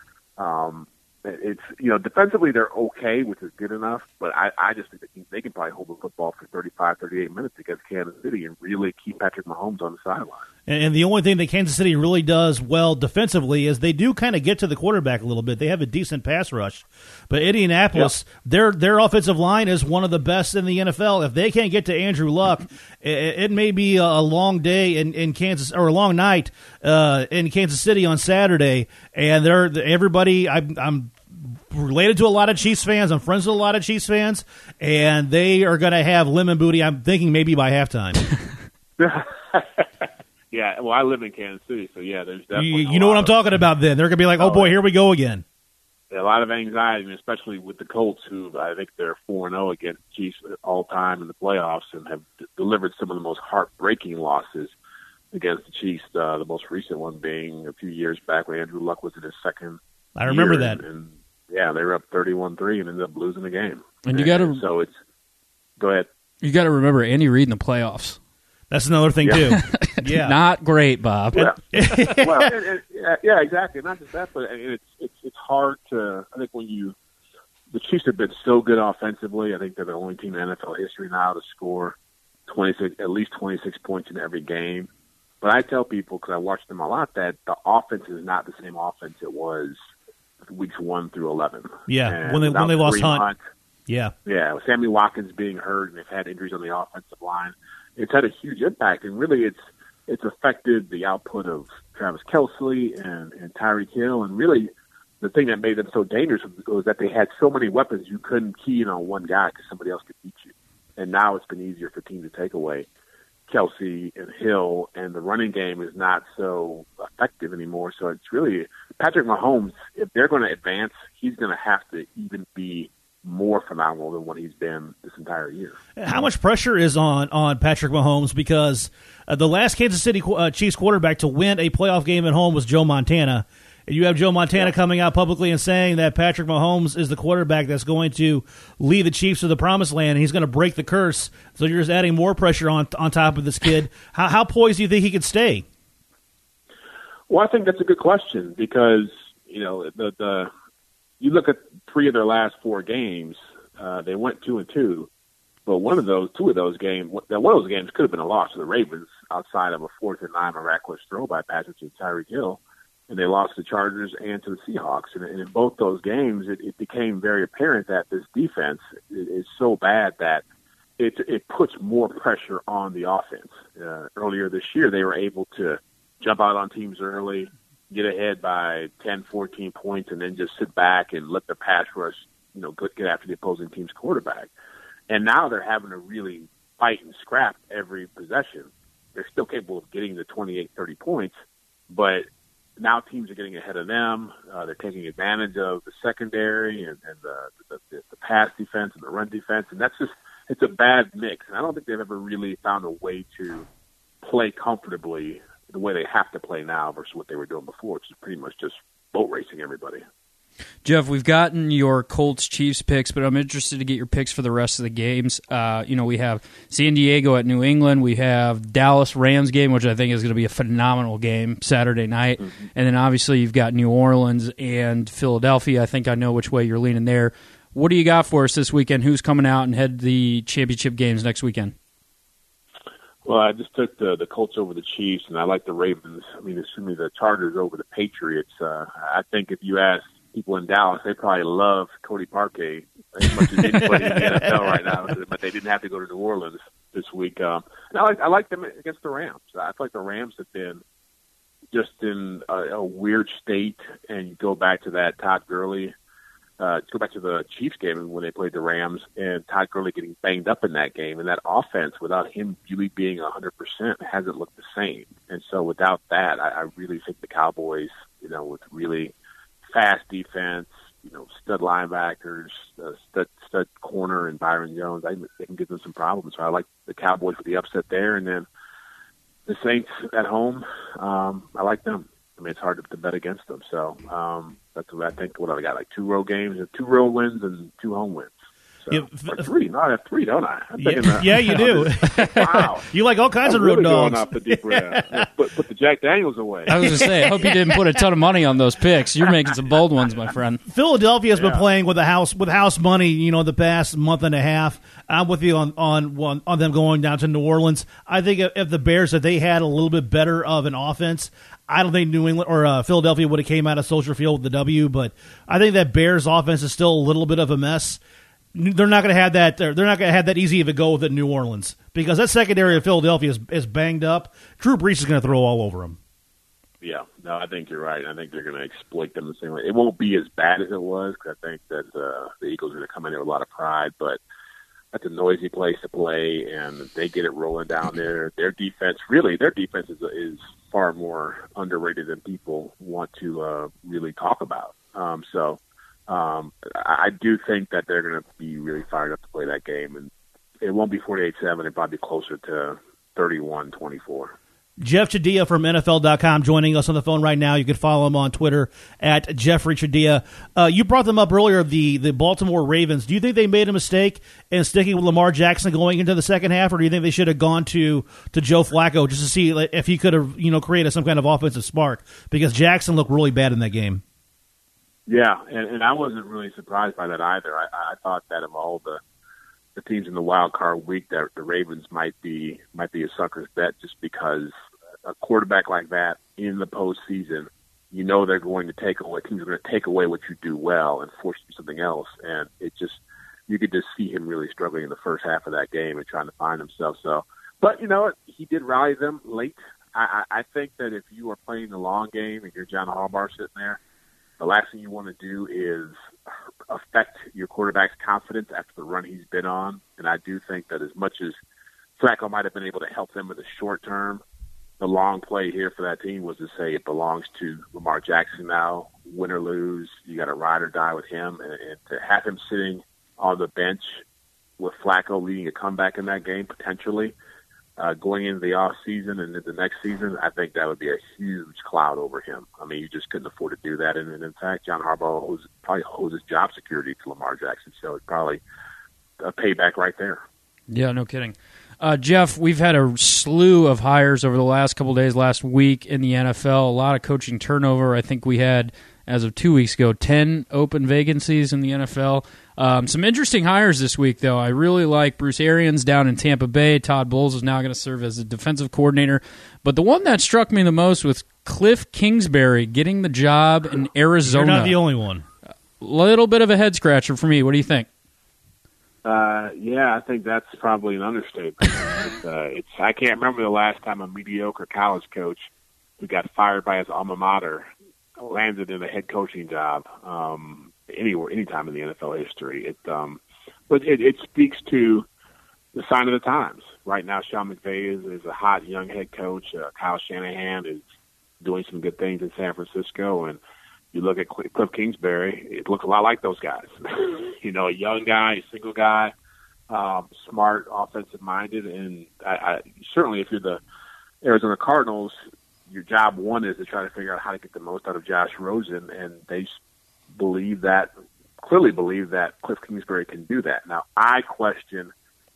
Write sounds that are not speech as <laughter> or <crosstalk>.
Um, it- it's, you know, defensively they're okay, which is good enough, but I, I just think that they can probably hold the football for 35, 38 minutes against Kansas City and really keep Patrick Mahomes on the sideline. And, and the only thing that Kansas City really does well defensively is they do kind of get to the quarterback a little bit. They have a decent pass rush, but Indianapolis, their their offensive line is one of the best in the NFL. If they can't get to Andrew Luck, it, it may be a, a long day in, in Kansas or a long night uh, in Kansas City on Saturday. And they're everybody. I'm, I'm related to a lot of Chiefs fans. I'm friends with a lot of Chiefs fans, and they are going to have lemon booty. I'm thinking maybe by halftime. Yeah, well, I live in Kansas City, so yeah, there's definitely you, a you know lot what I'm of- talking about then. They're going to be like, oh, Oh, boy, yeah. here we go again. a lot of anxiety, and especially with the Colts, who I think they're four and zero against the Chiefs all time in the playoffs, and have d- delivered some of the most heartbreaking losses against the Chiefs. Uh, the most recent one being a few years back when Andrew Luck was in his second. I remember year, that. And, and yeah, they were up thirty-one three and ended up losing the game. And you gotta- so it's go ahead. you got to remember Andy Reid in the playoffs. That's another thing, <laughs> too. yeah. Not great, Bob. Yeah. <laughs> well, and, and, yeah, yeah, exactly. Not just that, but and it's it's it's hard to. I think when you the Chiefs have been so good offensively, I think they're the only team in NFL history now to score twenty six at least twenty six points in every game. But I tell people because I watch them a lot that the offense is not the same offense it was weeks one through eleven. Yeah, And when they- when without they lost Kareem Hunt. yeah. yeah, with Sammy Watkins being hurt and they've had injuries on the offensive line, it's had a huge impact. And really, it's it's affected the output of Travis Kelsey and, and Tyreek Hill. And really, the thing that made them so dangerous was- was that they had so many weapons you couldn't key in on one guy because somebody else could beat you. And now it's been easier for teams to take away Kelsey and Hill, and the running game is not so effective anymore. So it's really Patrick Mahomes. If they're going to advance, he's going to have to even be more phenomenal than what he's been this entire year. How much pressure is on on Patrick Mahomes because uh, the last Kansas City qu- uh, Chiefs quarterback to win a playoff game at home was Joe Montana. And you have Joe Montana coming out publicly and saying that Patrick Mahomes is the quarterback that's going to lead the Chiefs to the promised land and he's going to break the curse. So you're just adding more pressure on on top of this kid. how, how poised do you think he could stay? Well, I think that's a good question because you know the the you look at three of their last four games, uh, they went two and two, but one of those two of those games, that one of those games could have been a loss to the Ravens outside of a fourth and nine miraculous throw by Patrick and Tyreek Hill, and they lost to the Chargers and to the Seahawks, and, and in both those games, it, it became very apparent that this defense i- is so bad that it it puts more pressure on the offense. Uh, earlier this year, they were able to jump out on teams early, get ahead by 10, 14 points, and then just sit back and let the pass rush, you know, get get after the opposing team's quarterback. And now they're having to really fight and scrap every possession. They're still capable of getting the 28, 30 points, but now teams are getting ahead of them. Uh, they're taking advantage of the secondary and, and the, the, the the pass defense and the run defense, and that's just it's a bad mix. And I don't think they've ever really found a way to play comfortably the way they have to play now versus what they were doing before, which is pretty much just boat racing everybody. Jeff, we've gotten your Colts Chiefs picks, but I'm interested to get your picks for the rest of the games. Uh, you know, we have San Diego at New England. We have Dallas Rams game, which I think is going to be a phenomenal game Saturday night. Mm-hmm. And then obviously you've got New Orleans and Philadelphia. I think I know which way you're leaning there. What do you got for us this weekend? Who's coming out and head the championship games next weekend? Well, I just took the the Colts over the Chiefs, and I like the Ravens. I mean, assuming the Chargers over the Patriots, uh, I think if you ask people in Dallas, they probably love Cody Parkey as much as anybody in the NFL right now. But they didn't have to go to New Orleans this week. Um, and I like I like them against the Rams. I feel like the Rams have been just in a, a weird state, and you go back to that Todd Gurley uh, go back to the Chiefs game when they played the Rams and Todd Gurley getting banged up in that game, and that offense without him really being 100% hasn't looked the same. And so without that, I, I really think the Cowboys, you know, with really fast defense, you know, stud linebackers, uh, stud stud corner, and Byron Jones, I, think they can give them some problems. So I like the Cowboys for the upset there, and then the Saints at home, um, I like them. I mean, it's hard to, to bet against them. So um, that's what I think. What have I got? Like two road games, two road wins, and two home wins. So, Yeah, or three. No, I have three, don't I? <laughs> I'm <laughs> thinking Yeah, that- yeah, you do. Wow. You like all kinds I'm of road really going dogs. off the deep end. Yeah, <laughs> Put, put the Jack Daniels away. I was going to say, I hope you didn't put a ton of money on those picks. You're making some bold ones, my friend. Philadelphia has been playing with a house with house money, you know, the past month and a half. I'm with you on on one on them going down to New Orleans. I think if- if the Bears if they had a little bit better of an offense, I don't think New England or uh, Philadelphia would have came out of Soldier Field with the W. But I think that Bears offense is still a little bit of a mess. They're not going to have that. They're they're not going to have that easy of a go with it in New Orleans because that secondary of Philadelphia is, is banged up. Drew Brees is going to throw all over them. Yeah, no, I think you're right. I think they're going to exploit them the same way. It won't be as bad as it was 'cause I think that uh, the Eagles are going to come in there with a lot of pride, but that's a noisy place to play, and they get it rolling down there. Their defense, really, their defense is, is far more underrated than people want to uh, really talk about. Um, so um, I I do think that they're going to be really fired up to play that game, and it won't be 48-7. It'll probably be closer to 31-24. Jeff Chadia from NFL.com joining us on the phone right now. You can follow him on Twitter at Jeffrey Chadia. Uh, you brought them up earlier, the, the Baltimore Ravens. Do you think they made a mistake in sticking with Lamar Jackson going into the second half, or do you think they should have gone to, to Joe Flacco just to see like, if he could have you know created some kind of offensive spark? Because Jackson looked really bad in that game. Yeah, and, and I wasn't really surprised by that either. I, I thought that of all the the teams in the wild card week, that the Ravens might be might be a sucker's bet just because a quarterback like that in the postseason, you know they're going to take away teams are going to take away what you do well and force you something else, and it just you could just see him really struggling in the first half of that game and trying to find himself. So, but you know what, he did rally them late. I, I, I think that if you are playing the long game and you're John Harbaugh sitting there the last thing you want to do is affect your quarterback's confidence after the run he's been on. And I do think that as much as Flacco might have been able to help them in the short term, the long play here for that team was to say it belongs to Lamar Jackson now, win or lose, you got to ride or die with him. And, and to have him sitting on the bench with Flacco leading a comeback in that game potentially – uh, going into the off season and into the next season, I think that would be a huge cloud over him. I mean, you just couldn't afford to do that. And, and in fact, John Harbaugh owes, probably owes his job security to Lamar Jackson, so it's probably a payback right there. Yeah, no kidding. Uh, Jeff, we've had a slew of hires over the last couple days, last week in the NFL. A lot of coaching turnover. I think we had, as of two weeks ago, 10 open vacancies in the NFL. Um, some interesting hires this week, though. I really like Bruce Arians down in Tampa Bay. Todd Bowles is now going to serve as a defensive coordinator. But the one that struck me the most was Cliff Kingsbury getting the job in You're Arizona. not the only one. little bit of a head scratcher for me. What do you think? Uh, yeah, I think that's probably an understatement. it's, uh, it's I can't remember the last time a mediocre college coach who got fired by his alma mater landed in a head coaching job um, anywhere, anytime in the NFL history. It, um, but it, it speaks to the sign of the times. Right now, Sean McVay is, is a hot young head coach. Uh, Kyle Shanahan is doing some good things in San Francisco. And you look at Cl- Cliff Kingsbury, it looks a lot like those guys. <laughs> you know, a young guy, a single guy, um, smart, offensive minded, and I, I certainly if you're the Arizona Cardinals, your job one is to try to figure out how to get the most out of Josh Rosen, and they s- believe that clearly believe that Cliff Kingsbury can do that. Now I question